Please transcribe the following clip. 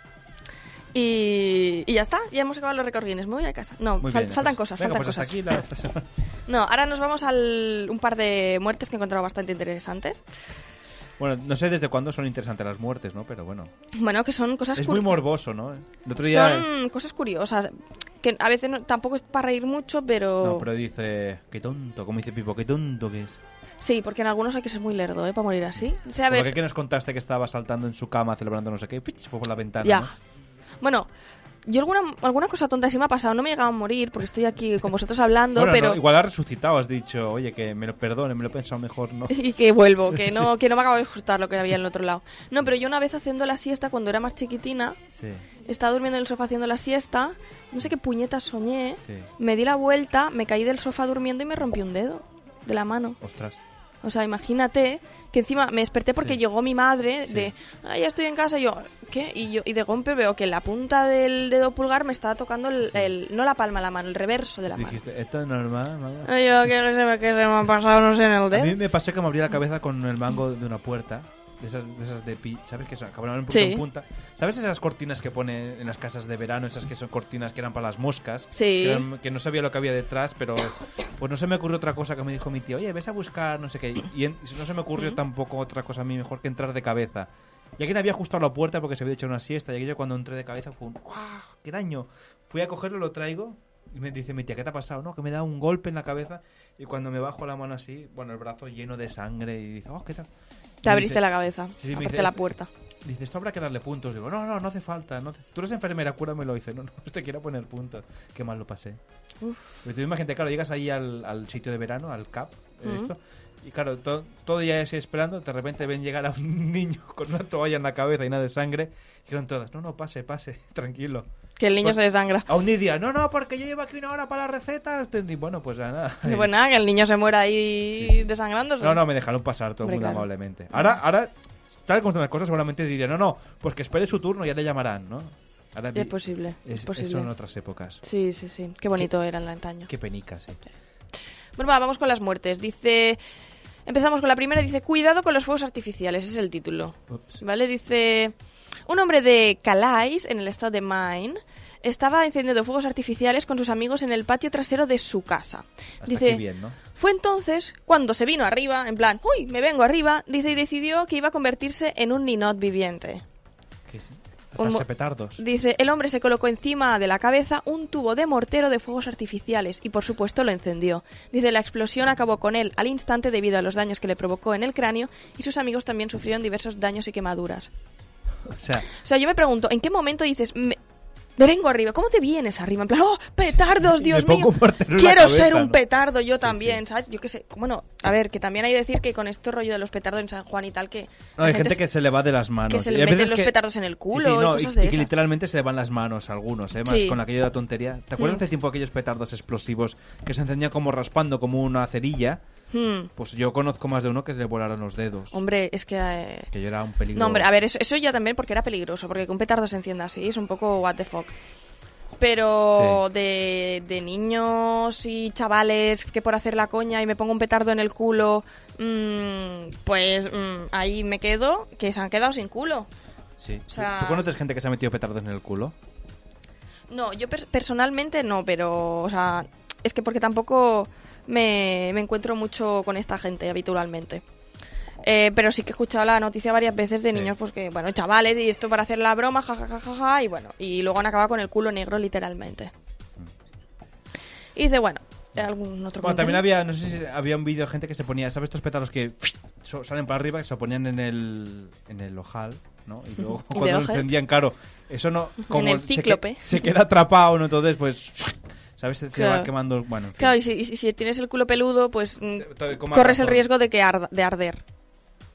Y, y ya está, ya hemos acabado los recorrines, me voy a casa. No, Muy fal- bien, faltan pues- cosas, venga, faltan pues hasta cosas. aquí la- esta semana. No, ahora nos vamos al un par de muertes que he encontrado bastante interesantes. Bueno, no sé desde cuándo son interesantes las muertes, ¿no? Pero bueno. Bueno, que son cosas Es cur- muy morboso, ¿no? El otro día. Son cosas curiosas, que a veces no- tampoco es para reír mucho, pero... No, pero dice. Qué tonto, como dice Pipo, qué tonto que es. Sí, porque en algunos hay que ser muy lerdo, ¿eh? Para morir así. O sea, a Por ver, Pues lo que- que nos contaste que estaba saltando en su cama celebrando no sé qué, ¡fuich! fue por la ventana. Ya. ¿no? Bueno, yo alguna, alguna cosa tonta sí me ha pasado. No me he llegado a morir porque estoy aquí con vosotros hablando, Bueno, pero... no, igual has resucitado, has dicho, oye, que me lo perdone, me lo he pensado mejor, ¿no? Y que vuelvo, que no, Sí. que no me acabo de ajustar lo que había en el otro lado. No, pero yo una vez haciendo la siesta, cuando era más chiquitina, Sí, estaba durmiendo en el sofá haciendo la siesta, no sé qué puñetas soñé, sí. me di la vuelta, me caí del sofá durmiendo y me rompí un dedo de la mano. Ostras. O sea, imagínate que encima me desperté porque llegó mi madre de, ah, ya estoy en casa, y yo, ¿qué? Y, yo, y de golpe veo que la punta del dedo pulgar me estaba tocando el, el- no la palma de la mano, el reverso de la mano. Dijiste, esto es normal, mamá?". Ay, yo que no sé qué se me ha pasado, no sé, en el A mí dedo. me pasó que me abría la cabeza con el mango de una puerta. De esas, de esas de pi, ¿sabes? Que se acabaron un poquito Sí. en punta. ¿Sabes esas cortinas que pone en las casas de verano? Esas que son cortinas que eran para las moscas. Sí. Que, eran- que no sabía lo que había detrás, pero pues no se me ocurrió otra cosa que me dijo mi tío, oye, ves a buscar, no sé qué. Y en- no se me ocurrió tampoco otra cosa a mí mejor que entrar de cabeza. Y alguien había ajustado la puerta porque se había hecho una siesta. Y aquello cuando entré de cabeza fue un ¡guau! ¡Qué daño! Fui a cogerlo, lo traigo. Y me dice mi tía, ¿qué te ha pasado? No, que me da un golpe en la cabeza. Y cuando me bajo la mano así, bueno, el brazo lleno de sangre. Y dice, ¡oh, qué tal! Y Te me abriste dice- la cabeza, me aparte dice, la puerta. Dice, esto habrá que darle puntos. Digo, no, no, no hace falta. No hace- Tú eres enfermera, cúramelo. Dice, no, no, te quiero poner puntos. Qué mal lo pasé. Uf. Pero tú imagínate, claro, llegas ahí al, al sitio de verano, al CAP, eh, Ujú. esto, y claro, to- todo ya es esperando, de repente ven llegar a un niño con una toalla en la cabeza llena de sangre, dijeron todas, no, no, pase, pase, tranquilo. Que el niño se desangra. Pues, A un día, no, no, porque yo llevo aquí una hora para las recetas. Y bueno, pues ya nada. Dice, Pues nada, que el niño se muera ahí desangrándose. No, no, me dejaron pasar todo Hombre, muy claro. amablemente. Ahora, ahora, tal como están las cosas, seguramente diría, no, no, pues que espere su turno, ya le llamarán, ¿no? Ahora vi- Es posible, es es- posible. Son otras épocas. Sí, sí, sí. Qué bonito era el antaño. Qué penicas, eh. Bueno, va, vamos con las muertes. Dice. Empezamos con la primera. Dice: Cuidado con los fuegos artificiales. Ese es el título. ¿Vale? Dice. Un hombre de Calais, en el estado de Maine, estaba encendiendo fuegos artificiales con sus amigos en el patio trasero de su casa. Hasta dice, aquí bien, ¿no? fue entonces cuando se vino arriba, en plan, uy, me vengo arriba, dice y decidió que iba a convertirse en un ninot viviente. Que sí. Un Atarse mo- a petardos. Dice, el hombre se colocó encima de la cabeza un tubo de mortero de fuegos artificiales y por supuesto lo encendió. Dice, la explosión acabó con él al instante debido a los daños que le provocó en el cráneo y sus amigos también sufrieron diversos daños y quemaduras. O sea, O sea, yo me pregunto, ¿en qué momento dices, me, me vengo arriba? ¿Cómo te vienes arriba? En plan, ¡oh, petardos, Dios pongo mío! un mortero en la Quiero cabeza, ser un ¿no? petardo yo también, ¿sabes? Yo qué sé. Bueno, a ver, que también hay que decir que con este rollo de los petardos en San Juan y tal, que... no, la hay gente se- que se le va de las manos. que se le Y hay meten veces los petardos en el culo Sí, sí, y no, cosas de que esas. literalmente se le van las manos a algunos, además, Sí. con aquello de la tontería. ¿Te acuerdas Mm. de tiempo aquellos petardos explosivos que se encendían como raspando como una cerilla? Hmm. Pues yo conozco más de uno que le volaron los dedos. Hombre, es que... eh, Que yo era un peligro. No, hombre, a ver, eso, eso ya también porque era peligroso, porque que un petardo se encienda así es un poco what the fuck. Pero de, de niños y chavales que por hacer la coña y me pongo un petardo en el culo, mm, pues mm, ahí me quedo, que se han quedado sin culo. Sí. o sea- ¿Tú conoces gente que se ha metido petardos en el culo? No, yo per- personalmente no, pero, o sea, es que porque tampoco me, me encuentro mucho con esta gente habitualmente. Eh, pero sí que he escuchado la noticia varias veces de niños, pues que, bueno, chavales, y esto para hacer la broma, jajajaja, y bueno, y luego han acabado con el culo negro, literalmente. Y dice, bueno, algún otro Mm. Bueno, también comentario? había, no sé si había un vídeo de gente que se ponía, ¿sabes estos pétalos que so- salen para arriba, que se ponían en el, en el ojal, ¿no? Y luego ¿Y de cuando lo ojal? encendían, claro, eso no... Como el se que- cíclope. Se, queda atrapado, ¿no? Entonces, pues, ¿sabes? Se, se Claro. va quemando, el- bueno, en fin. Claro, y si, y si- si tienes el culo peludo, pues mm, todo- como corres el arrasor. riesgo de que arda- de arder.